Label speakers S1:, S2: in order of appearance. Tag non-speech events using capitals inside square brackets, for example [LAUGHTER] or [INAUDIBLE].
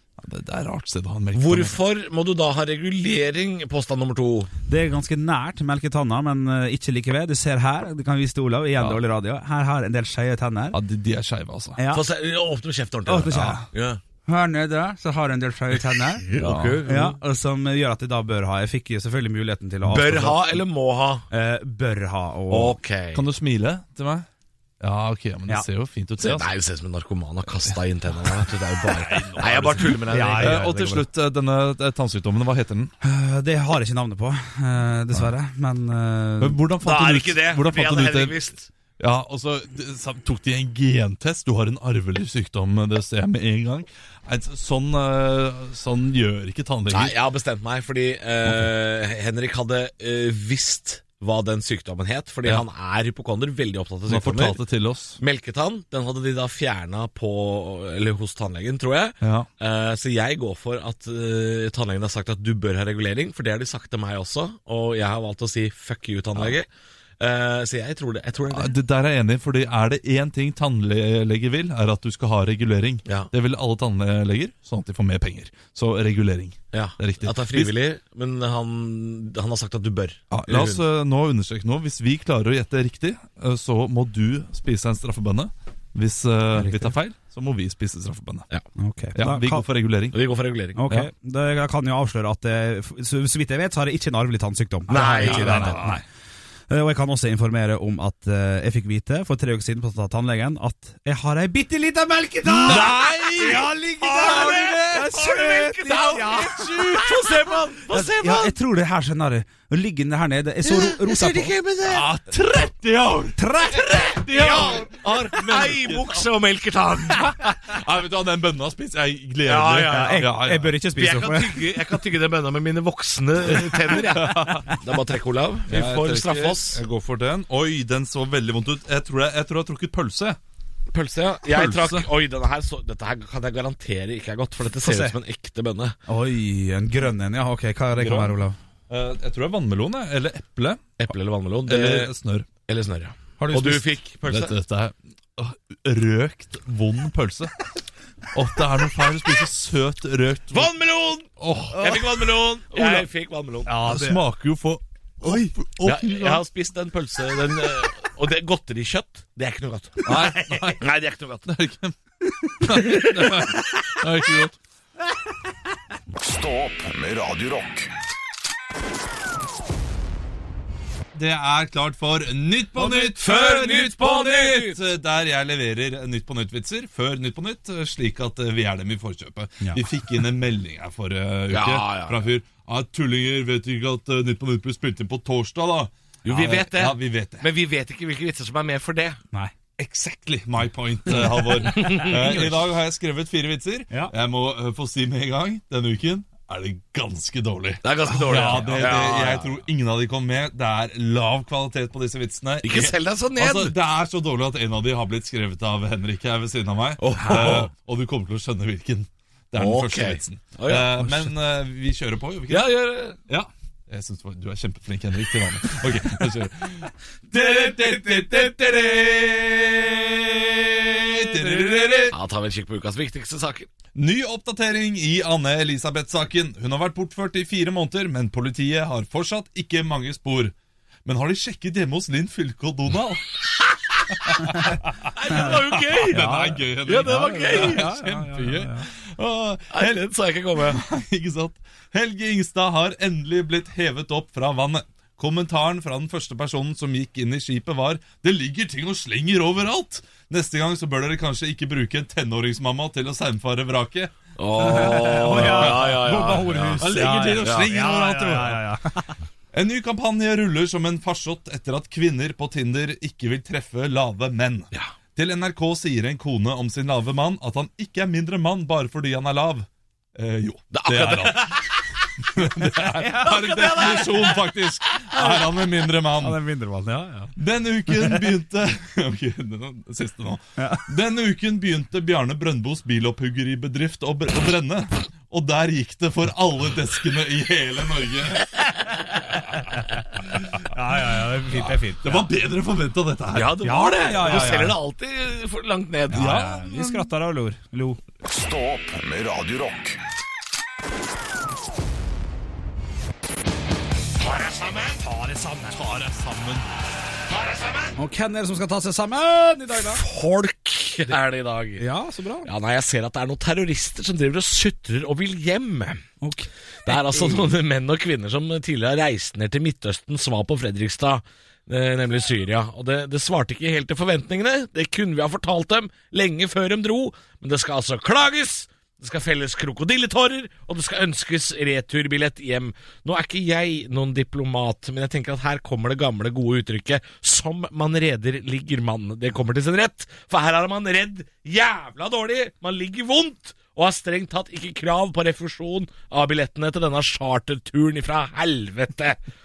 S1: Ja, det, det er rart sted å ha en melketann.
S2: Hvorfor må du da ha regulering, påstand nummer to?
S3: Det er ganske nært melketanna, men eh, ikke like ved. Du ser her, du kan vise til Olav, igjen dårlig radio. Her har en del skeive tenner.
S1: Ja, de, de er skeive, altså.
S3: Ja.
S2: Få se, åpne kjeften
S3: Åpne
S2: ordentlig. da. Ja.
S3: Her nede så har jeg en del skjeve tenner.
S2: [LAUGHS] Ja.
S3: Ja, og som gjør at jeg da bør ha. Jeg fikk jo selvfølgelig muligheten til å avstå
S2: Bør
S3: fra-
S2: ha eller må ha?
S3: Eh, bør ha. Og,
S2: Ok.
S1: Kan du smile til meg? Ja, ok, men det
S3: Ja.
S1: ser jo fint ut.
S2: Se,
S1: det, altså.
S2: nei, du ser ut som en narkoman har kasta inn tennene. vet du. Det er jo bare... Nei, jeg bare tuller med deg.
S3: Ja,
S2: Henrik.
S3: ja.
S1: Eh, og til
S3: det går
S1: slutt, eh, denne eh, tannsykdommen, hva heter den?
S3: Eh, det har jeg ikke navnet på, eh, dessverre. Men eh,
S2: Da
S1: Hvordan fant
S2: er
S1: du
S2: det
S1: ut-
S2: ikke det.
S1: Hvordan
S2: Vi
S1: fant
S2: hadde
S1: du ut
S2: Henrik
S1: det?
S2: visst.
S1: Ja, og så d- sa- tok de en gentest. Du har en arvelig sykdom, eh, det ser jeg med en gang. Nei, så- Sånn, eh, sånn gjør ikke
S2: Nei,
S1: tannleger.
S2: jeg har bestemt meg fordi eh, Henrik hadde eh, visst hva den sykdommen het, fordi
S1: Ja.
S2: han er hypokonder, veldig opptatt av
S1: Han fortalte
S2: sykdommer.
S1: det til oss.
S2: Melketann den hadde de da fjerna på, eller hos tannlegen, tror jeg.
S1: Ja.
S2: Eh, så jeg går for at eh, tannlegen har sagt at du bør ha regulering, for det har de sagt til meg også, og jeg har valgt å si fuck you, tannlege. Eh, så jeg tror det. Jeg tror det,
S1: Ja,
S2: er det.
S1: Det der er jeg enig i, fordi er det én ting tannleger vil, er at du skal ha regulering.
S2: Ja.
S1: Det vil alle tannleger, sånn at de får mer penger. Så regulering.
S2: Ja,
S1: det er riktig.
S2: At det er frivillig, men han, han har sagt at du bør.
S1: Ja, la oss eh, nå understreke noe. Hvis vi klarer å gjette riktig, eh, så må du spise en straffebønne. Hvis eh, vi tar feil, så må vi spise straffebønne.
S3: ok.
S1: Ja,
S3: Da
S1: vi
S3: kan-
S1: går for regulering.
S2: Vi går for regulering.
S3: Ok,
S1: Ja.
S3: da jeg kan jo avsløre at eh, f- så, så vidt jeg vet, så har jeg ikke en arvelig tannsykdom.
S2: Nei,
S3: Ikke i det
S2: nei,
S3: hele tatt, nei. Eh, Og jeg kan også informere om at eh, jeg fikk vite for tre uker siden på tannlegen at jeg har ei bitte lita melketann! Nei! Ja, ligger der! Jeg
S2: Har du melketann?
S3: Ja.
S2: Få se på han! Få se på
S3: Ja,
S2: han!
S3: jeg tror det her scenarioet Ligger den her nede Jeg så ro- rosa på
S1: Ja, 30 år!
S3: Tre!
S1: Har
S2: Ei bukse og melketann!
S1: Nei, vet du hva, den bønna spiser jeg gledelig.
S2: Ja, ja,
S3: Ja, jeg, jeg bør ikke spise
S2: Jeg
S3: opp
S2: kan tygge, jeg kan tygge den bønna med mine voksne eh, tenner, jeg. Det er bare å trekke, Olav. Vi
S1: Jeg
S2: får
S1: trekker-
S2: straffe oss.
S1: Jeg går for den. Oi, den så veldig vondt ut. Jeg tror jeg, jeg, tror jeg har trukket pølse.
S2: Pølse, ja. Jeg
S1: Pølse.
S2: trakk Oi, denne her, så, dette her kan jeg garantere ikke er godt, for dette
S3: Få
S2: ser
S3: se.
S2: ut som en ekte bønne.
S3: Oi, en grønn en Ja, ok, hva er det kan
S1: Grønn.
S3: være, Olav?
S1: Eh, jeg tror det er vannmelon, jeg, eller eple.
S2: Eple eller vannmelon? Det,
S1: Eller
S2: eller,
S1: snørr.
S2: snørr, ja.
S3: Har du
S2: Og Eh, du
S3: spist-
S2: fikk pølse?
S1: Dette, dette er åh, røkt, vond pølse. Og det er noe feil å spise søt, røkt vond
S2: Vannmelon!
S1: Åh,
S2: Jeg fikk vannmelon! Jeg fikk vannmelon.
S1: Det smaker jo for Oi!
S2: Jeg, jeg har spist den pølse den, eh, Og det godterikjøtt, det er ikke noe godt.
S1: Nei, nei,
S2: Nei, det er ikke noe godt.
S1: det er ikke Det er ikke godt.
S4: Stå opp med Radio Rock.
S1: Det er klart for Nytt på nytt
S2: før Nytt på nytt!
S1: Der jeg leverer Nytt på nytt-vitser før Nytt på nytt, slik at eh, vi er dem i forkjøpet.
S3: Ja.
S1: Vi fikk inn en melding her forrige uke
S2: Ja, ja.
S1: fra en fyr. Ja, 'Tullinger, vet ikke at eh, Nytt på nytt blir spilt inn på torsdag', da?
S2: Jo, vi vet det.
S1: Ja, vi vet det.
S2: Men vi vet ikke hvilke vitser som er med for det.
S3: Nei
S1: Exactly my point, eh,
S2: [LAUGHS]
S1: Halvor. Eh, I dag har jeg skrevet fire vitser.
S3: Ja.
S1: Jeg må eh, få si med en gang, denne uken er det ganske dårlig.
S2: Det er ganske dårlig.
S1: Ja, det, det,
S2: Ja,
S1: jeg
S2: ja.
S1: tror ingen av de kom med. Det er lav kvalitet på disse vitsene.
S2: Ikke selg deg så ned!
S1: Altså, det er så dårlig at en av de har blitt skrevet av Henrik her ved siden av meg. Eh, og du kommer til å skjønne hvilken. Det er den
S2: Ok.
S1: første vitsen.
S2: Å, ja.
S1: Eh, men eh, vi kjører på, gjør vi ikke det?
S2: ja, gjør det.
S1: Ja. Jeg synes du var- du er kjempeflink, Henrik, til
S2: [LAUGHS]
S1: vanlig. Ok, da kjører vi.
S2: Ja, tar vi en kikk på ukas viktigste saker.
S1: Ny oppdatering i Anne Elisabeth-saken. Hun har vært bortført i fire måneder, men politiet har fortsatt ikke mange spor. Men har de sjekket hjemme hos Linn Fylke og Donald?
S2: Det var jo gøy!
S1: Den er gøy, Henrik.
S2: Ja, det var gøy.
S1: Ja, Kjempegøy. Åh,
S2: Nei, den sa jeg ikke
S1: [LAUGHS]
S2: komme.
S1: Ikke sant? Helge Ingstad har endelig blitt hevet opp fra vannet. Kommentaren fra den første personen som gikk inn i skipet var Det ligger ting og slenger overalt! Neste gang så bør dere kanskje ikke bruke en tenåringsmamma til å saumfare vraket. [LAUGHS]
S2: Åh, ja, ja,
S3: Bobba
S2: ja.
S3: Horehus
S1: Han legger til og slenger overalt, jo.
S3: ja, ja.
S2: [LAUGHS]
S1: En ny kampanje ruller som en farsott etter at kvinner på Tinder ikke vil treffe lave menn. Til NRK sier en kone om sin lave mann at han ikke er mindre mann bare fordi han er lav. Eh, jo, det er, han. [LAUGHS] det er per definisjon, faktisk. Er han en mindre mann?
S3: Den vindervallen, ja, ja
S1: Denne uken [LAUGHS] begynte Ok, den siste nå. Denne uken begynte Bjarne Brøndbos bilopphuggeribedrift å, br å brenne. Og der gikk det for alle deskene i hele Norge.
S3: Ja, ja, ja, det er fint, det er fint
S1: Det var bedre forventa, dette her.
S2: Ja, det var det.
S3: Ja, ja, ja,
S2: Du
S3: ja.
S2: selger det alltid for langt ned.
S3: Ja, Vi skrattet og lor Lo
S4: Stå opp med Radio Rock.
S3: Og hvem er det som skal ta seg sammen i dag da?
S2: Folk er det i dag.
S3: Ja, så bra.
S2: Ja, nei, Jeg ser at det er noen terrorister som driver og sutrer og vil hjem.
S3: Ok.
S2: Det er altså noen menn og kvinner som tidligere har reist ned til Midtøsten, som var på Fredrikstad, eh, nemlig Syria. Og det, det svarte ikke helt til forventningene. Det kunne vi ha fortalt dem lenge før de dro, men det skal altså klages. Det skal felles krokodilletårer, og det skal ønskes returbillett hjem. Nå er ikke jeg noen diplomat, men jeg tenker at her kommer det gamle, gode uttrykket 'som man reder, ligger man'. Det kommer til sin rett, for her er man redd jævla dårlig. Man ligger vondt, og har strengt tatt ikke krav på refusjon av billettene til denne charterturen ifra helvete.